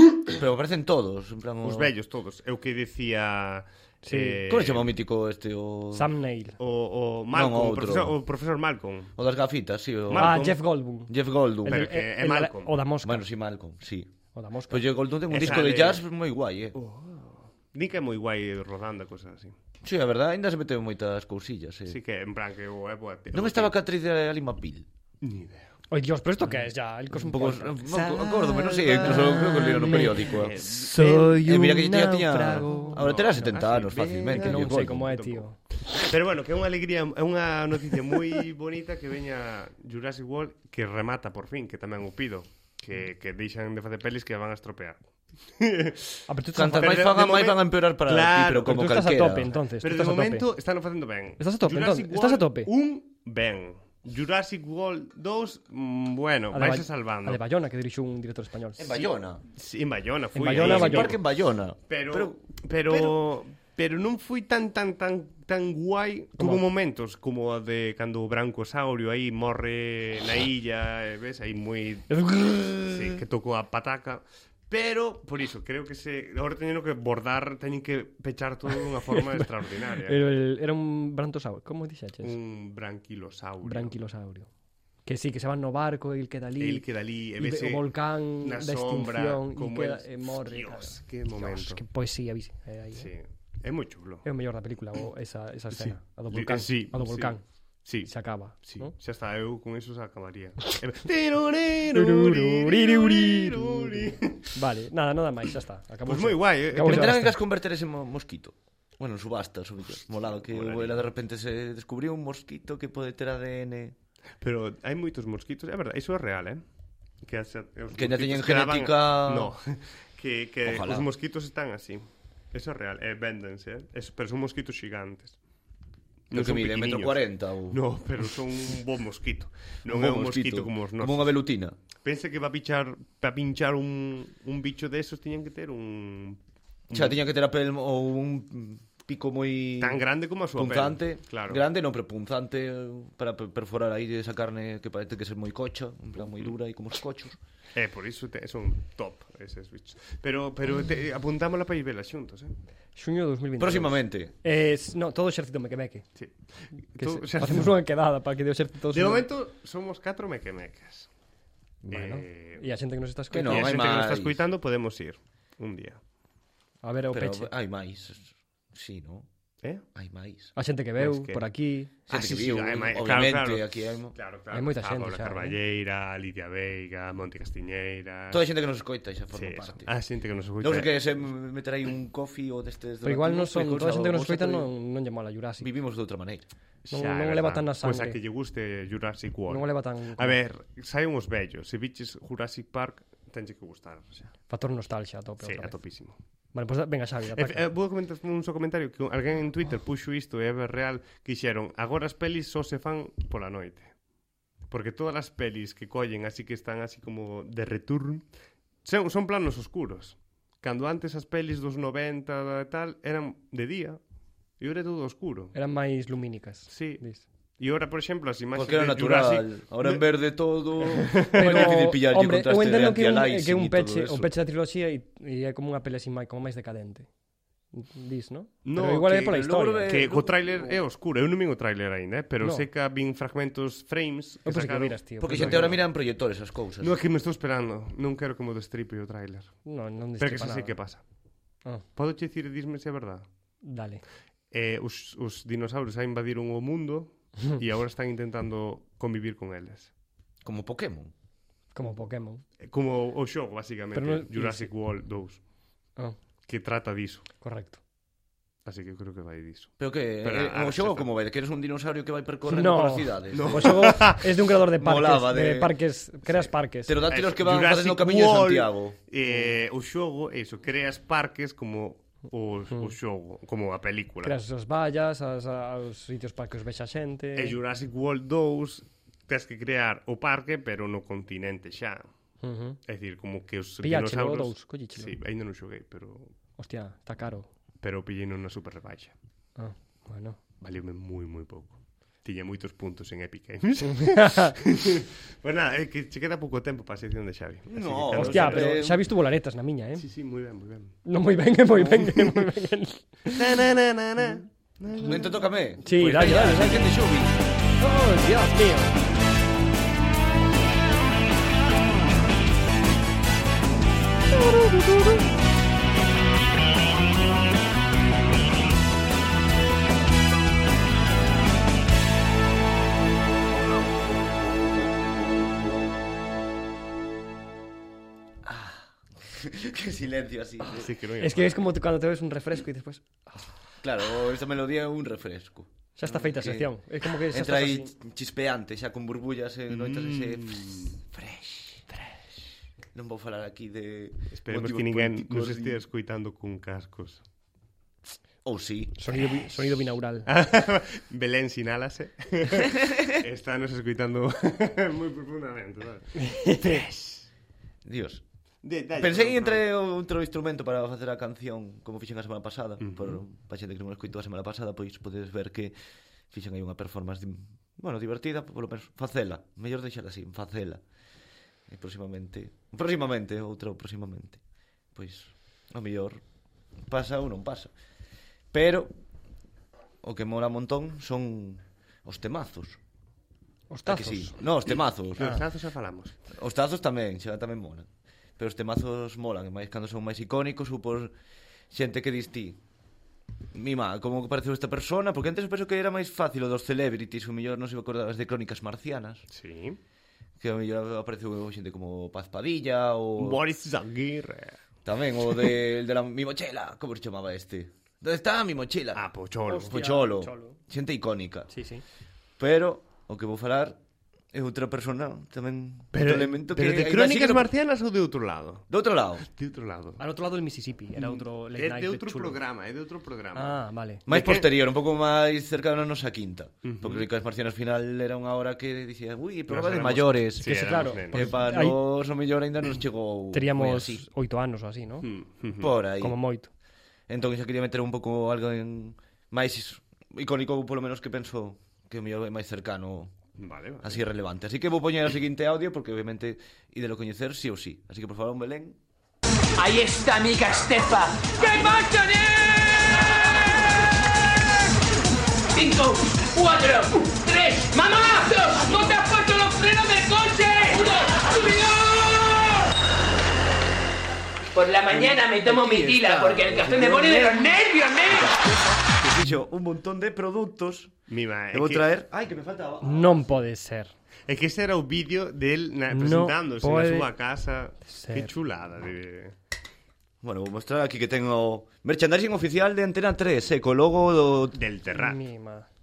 Pero aparecen todos, en plan... o- Os vellos todos, eu que dicía Sí. eh, Como se chama o mítico este? O, Sam Neill. o, o Oh. Malcolm, o, Non, outro. profesor, o profesor Malcolm. o das gafitas, sí. O... Mal- Ah, Malcolm. Jeff Goldblum. Jeff Goldblum. Pero El- que é el- Malcolm. O da mosca. Bueno, sí, Malcolm, sí. O da mosca. Pues Jeff Goldblum ten un Esa disco de de- Oh. jazz moi guai, eh. Din que é moi guai rodando e cosas así. Sí, a verdade, ainda se meteu moitas cousillas, eh. Sí que en plan que o é boa. Non estaba a Catriz de Lima Pil. ni idea. Oi, Dios, pero isto que es ya? El Un pouco, Cosmopolitan. acórdome, non sei, incluso creo que leron no periódico. eh. Soy Eh, mira que yo ya tiña... náufrago. Ahora No, terá 70 ah, sí. anos facilmente. Que non Jeff Goldblum. sei como é, tío. Pero bueno, que é unha alegría, é unha noticia moi bonita que veña Jurassic World que remata por fin, que tamén o pido, que que deixan de facer pelis que van a estropear. A ver, Ah, tú estás, Cantas Pero máis de- fagan, de máis momento- van a empeorar para ti, Claro, pero como tú estás a calquera. tope, entonces. Pero tú de estás a tope. momento están facendo ben. Estás a tope, Jurassic entón, estás a tope. Un ben. Jurassic World 2, mm, bueno, A de vais Ba- salvando. A de Bayona, que dirixiu un director español. En Bayona. Sí, en Bayona fui. Bayona, ahí. En Bayona. parque en Bayona. Pero pero, pero non foi tan tan tan tan guai Como- como momentos como a de cando o brancosaurio aí morre na illa, e ves, aí moi sí, que tocou a pataca. Pero, por iso, creo que se... Ahora teñen que bordar, teñen que pechar todo dunha forma extraordinaria. Era, el- era un brantosaurio. Como dixeches? Un branquilosaurio. Branquilosaurio. Que sí, que se van no barco e el queda El ali. que dalí, e e ve- vese o volcán na da sombra, extinción e como queda, el- e morre. Dios, claro. que Dios, momento. que poesía, vise. Eh, aí, Sí. eh. É moi chulo. É o mellor da película, o, esa, esa escena. A do Li- volcán. eh, sí, a do sí. volcán. Sí. Se acaba. Sí, ¿no? xa está, eu con eso se acabaría. Vale, nada, nada máis, xa está. Acabou. Pois moi guai, eh. Acabou Me xa. Que- enteran basta. que has converter ese mo- mosquito. Bueno, en subasta, subito. Molaba que ela de repente se descubriu un mosquito que pode ter ADN. Pero hai moitos mosquitos, é verdade, iso é real, eh? Que, as, os Que ainda mosquitos teñen que daban- genética- No, que, que Ojalá. os mosquitos están así. Eso é real, eh, véndense, eh? Es, pero son mosquitos gigantes. No que son mide metro pequeniños. 40 ou... No, pero son un bon mosquito. Non é un mosquito, como os Como nosos. unha velutina. Pense que para pinchar, para pinchar un, un bicho desos tiñan que ter un Xa, tiña que ter a pel ou un pico moi... Mm. tan grande como a súa punzante, pel. Claro. grande, non, pero punzante eh, para per- perforar aí esa carne que parece que ser moi cocha, en plan moi Mm. dura e como os cochos. É, Eh, por iso te, son top eses bichos. Pero, pero te, apuntámola para ir vela xuntos, eh? Xuño 2022. Próximamente. Eh, s- no, todo o exército me quemeque. Sí. Que Tú, xa- se, facemos unha quedada para que de o exército... todo de se- momento somos 4 mequemecas. Bueno, eh, e a xente que nos está que No, e No, a hai escoitando, xente que nos está máis. escuitando podemos ir un día. A ver o Pero peche. hai máis. Sí, non? Eh? Hai máis. A xente que veu Pois que- por aquí. Ah, Xente sí, que sí, viu, hai máis, claro, obviamente, claro. aquí hai... mo- Claro, claro. Hai moita Ah, xente, Paula xa, eh? Carballeira, Lidia Veiga, Monte Castiñeira... Toda a xente que nos escoita xa forma sí, parte. A xente que nos escuita. Non sei que se meter aí un coffee ou destes... Pero igual non son... debativos, Toda a xente que nos outra escoita cousa, non, non lle mola Jurassic. Vivimos de outra maneira. non- non leva tan na Pois a sangre. que lle guste Jurassic World. Non o leva tan- A ver, sai uns vellos. Se biches Jurassic Park, tenche que gustar. Xa. Factor nostalgia a tope. Sí, a eh, outra vez. topísimo. Vale, pois pues, venga, E, Xavi, ataca. e, vou comentar un só comentario que alguén en Twitter puxo isto e é real que dixeron agora as pelis só se fan pola noite. Porque todas as pelis que collen así que están así como de return son, son planos oscuros. Cando antes as pelis dos 90 e tal eran de día e ora é todo oscuro. Eran máis lumínicas. Sí. dis. E ora, por exemplo, as imaxes Porque era de natural. Jurassic... Ahora en verde todo... Pero, Moi difícil pillarlle hombre, eu contraste de entendo que, un, anti-aliasing que un e todo peche, eso. o peche da triloxía e, e é como unha peli así máis, como máis decadente. Dis, ¿no? No, Pero igual que é pola logo historia. de- Que Eh, o tráiler é oscuro, eu non vin o tráiler aínda, eh, pero No. sei que vin fragmentos, frames Eu que pensei que sacaron. miras, tío. Porque pensei xente ahora mira en proyectores as cousas. No, é que me estou esperando, non quero que me destripe o tráiler. que- No, Pero que non xa destripa sei nada. que pasa. Ah. Podo che dicir, disme se é verdade. Dale. Eh, os, os dinosaurios xa invadiron o mundo e agora están intentando convivir con eles. Como Pokémon. Como Pokémon. Eh, Como o xogo, basicamente, Pero non- Jurassic World 2, Ah, que trata diso. correcto. Así que eu creo que vai diso. Pero que Pero, Pero, eh, ah, o xogo xa está. como vai, que eres un dinosaurio que vai percorrendo No. polas cidades. O xogo es de un creador de parques, Molaba de... de- parques, creas parques. Pterodáctilos Eh, que van Jurassic facendo o camiño de World, Santiago. Eh, o xogo, é iso, creas parques como o, o xogo, como a película. Mm. Creas as vallas, as, aos sitios para que os vexa xente. E Jurassic World 2 tens que crear o parque, pero no continente xa. Ujú. É dicir, como que os Pilláchelo dinosaurios... o dous, collíchelo. Sí, ainda non xoguei, pero Hostia, está caro. pero pillei nunha super rebaixa. Ah, bueno. Valeume moi, moi pouco. Tiña moitos puntos en Epic Games. pues nada, é que che queda pouco tempo para a sección de Xavi. Así que No, cando Hostia, se- sé. pero Eh, xa visto volaretas na miña, eh? Sí, sí, moi ben, moi ben. Non moi ben, eh, moi ben, eh, moi ben. Na, na, na, na, na. Mente tócame. Sí, Pois dale, venga, dale, sei dale. que te xubi. Oh, Dios mío. que silencio así. Ah, Sí, que non é Es que es como cuando te ves un refresco y después Claro, esta melodía é un refresco. xa está feita a Que sección. É como que xa Entra estás aí así. Mm. chispeante, xa con burbullas e noitas ese fresh, fresh. Non vou falar aquí de Esperemos motivos que ninguén políticos nos estea ni- escoitando con cascos. Ou si. Sonido, bi- sonido binaural. Belén, sinálase. Está nos escoitando moi profundamente. Vale. Dios. De, de, Pensei en entre outro instrumento para facer a canción como fixen a semana pasada, uh -huh. por pa xente que non escoitou a semana pasada, pois podedes ver que fixen aí unha performance di- bueno, divertida, polo menos facela, mellor deixar así, facela. E próximamente, próximamente, outra próximamente. Pois o mellor pasa ou non pasa. Pero o que mola montón son os temazos. Os A que sí. tazos. No, os temazos. Os tazos xa falamos. Os tazos tamén, xa tamén molan. Pero os temazos molan, e máis cando son máis icónicos ou por xente que dis ti. Mima, como que pareceu esta persona? Porque antes eu penso que era máis fácil o dos celebrities, o mellor non se me acordabas de crónicas marcianas, Sí. que o mellor apareceu xente como Paz Padilla ou Boris Zaguirre. tamén o de, el de la mi mochila, como se chamaba este? Onde está mi mochila? Ah, pocholo. Hostia. Pocholo. Cholo. Xente icónica. Sí, sí. Pero o que vou falar é outra persona tamén outro elemento pero de que aínda crónicas así que non- marcianas ou de outro lado? Do outro lado. De outro lado. Al otro lado del Mississippi, era outro Ah, É late night de outro chulo. programa, é de outro programa. Ah, vale. Máis De que- posterior, un pouco máis cercano a nosa quinta. Uh -huh. Porque Ricas Marcianas final era unha hora que dicía, ui, programa de éramos- maiores. Sí, Pues que éramos se, claro, nenos. Que Eh, porque para aí nós o mellor aínda nos chegou moi teríamos así, oito anos ou así, ¿no? Mm. por aí. Como moito. Entón xa quería meter un pouco algo en máis is- icónico, polo menos que penso que o mellor é máis cercano mm. Vale, vale. así relevante. Así que vou poñer o seguinte audio porque obviamente ide lo coñecer sí ou sí. Así que por favor, un Belén, Ahí está amiga Estefa. ¡Que marcha Cinco, cuatro, tres. ¡Mamá! ¡No te has puesto los frenos del coche! Por la mañana me tomo mi tila porque el café me pone de los nervios, ¿eh? que fixo un montón de produtos Mima, é que vou que- traer. Ai, que me faltaba. Non pode ser. É que ese era o vídeo del na, No presentándose na pode súa casa. ser. Que chulada. De... Bueno, vou mostrar aquí que tengo merchandising oficial de Antena 3, eh, co logo do, Del Terrat. Mima.